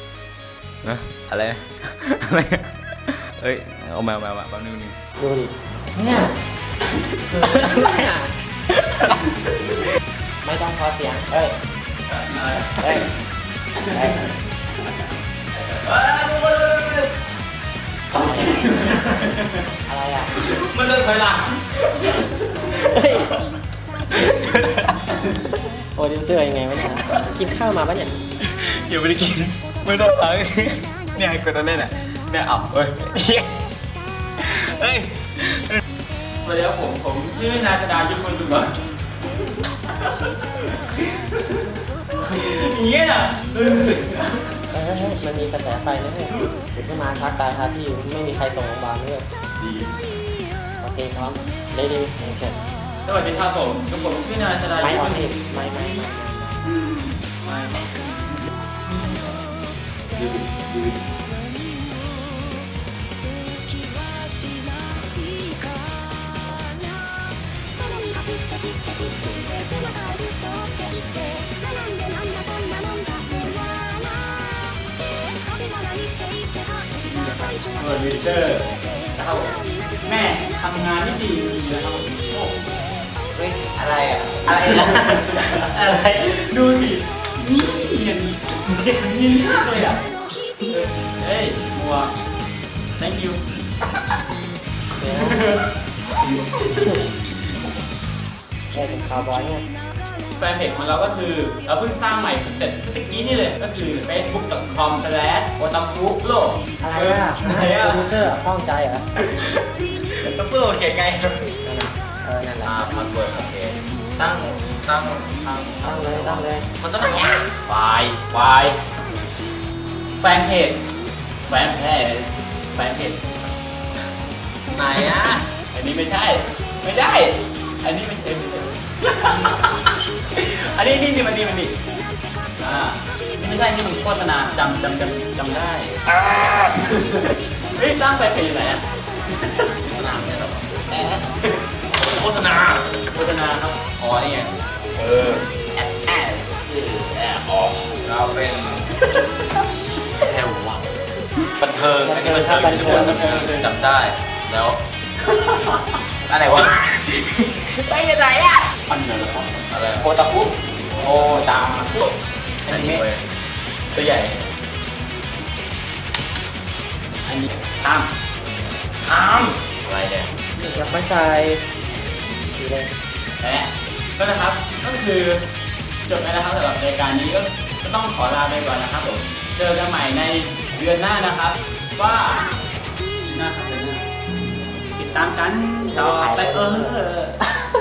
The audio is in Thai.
นะอะไร อะไร เอ้ย เอามามามาแป๊บนึงนึงดูดิเนี่ยไม่ต้องพอเสียง เอ้ย เอ้ยเอ้ยอะไรอะ มันเลิกถอยหลังเฮ้ยโปรดิวเซอร์ยังไงวะเนี่ย กินข้าวมาปะเนี่ย ยังไม่ได้กินไม่ต้องล้างเนี่ยกดตัวเล่นอะเนี่ยเอาเฮ้ยเฮ้ยสวัสดีครับผมผมชื่อนายธดายุคนดุบันอย่างเงี้ยน่ะเออมันมีกระแสไฟนะเนี่ยเด็กขึ้นมาทักตายคาที่ไม่มีใครส่งโรงพยาบาลเลยดีโอเคพร้อมเลดี้แองเชิญสวัสดีครับผมกับผมชื่อนายธดาไม่ยุอคอนนเทดุปไม่ไม่ไม่ไม่ เปิดวิเชอร์นะครับผมแม่ทำงานที่ดีนะครับผมโอ้เฮ้ยอะไรอะ อะไรนะ อะไร ดูสินี่ เนียเนียนมากเลยอะเฮ้ยบัว thank you แฟนคาวบอยเนี่ยแฟนเพจของเราก็คือเราเพิ่งสร้างใหม่เสร็จเมื่อกี้นี่เลยก็คือ facebook.com s l a s h o t a k u l o อะไรอะอะไรอะโปรดิวเซอร์ข้องใจเหรอตะเพื่อเขียนไงนั่นแหละอ่นพาสเวิร์ดโอเคตั้ง ตั้งตั้งตั้งเลยตั้งเลยมันต้องทำยังไฟล์ไฟล์แฟนเพจแฟนเพจแฟนเพจไหนอะอันนี้ไม่ใช่ ไม่ใช่ อันนี้ไม่ใช่อันนี้นี่นี่มันนี่มันนี่อ่าไม่ใช่นี่มันโฆษณาจำจำจำจำได้อ่าเฮ้ยตั้งแฟนเพจอยู่ไหนอะสนาเนี่ยหรอโฆษณาโฆษณาครับอ๋อนี่ไง ออแอแอสคือแอสออกเราเป็นแถววังบันเทิงอันนี้บันเทิงบันเทิงจำได้ แล้วอะไรวะไปยังไงอะอันเดียวนะครับอะไรโอตาคุโอตาคุอันนี้ตัวใหญ่ อันนี้ตามตามอะไรเนี่ยอยากไม่ใส่ดีเลยและ ก็นะครับก็คือจบแล้วนะครับสำหรับรายการนี้ก็ก็ต้องขอลาไปก่อนนะครับผมเจอกันใหม่ในเดือนหน้านะครับ ว่าหน้าครับเดือนหน้าติดตามกันต่อไปเออ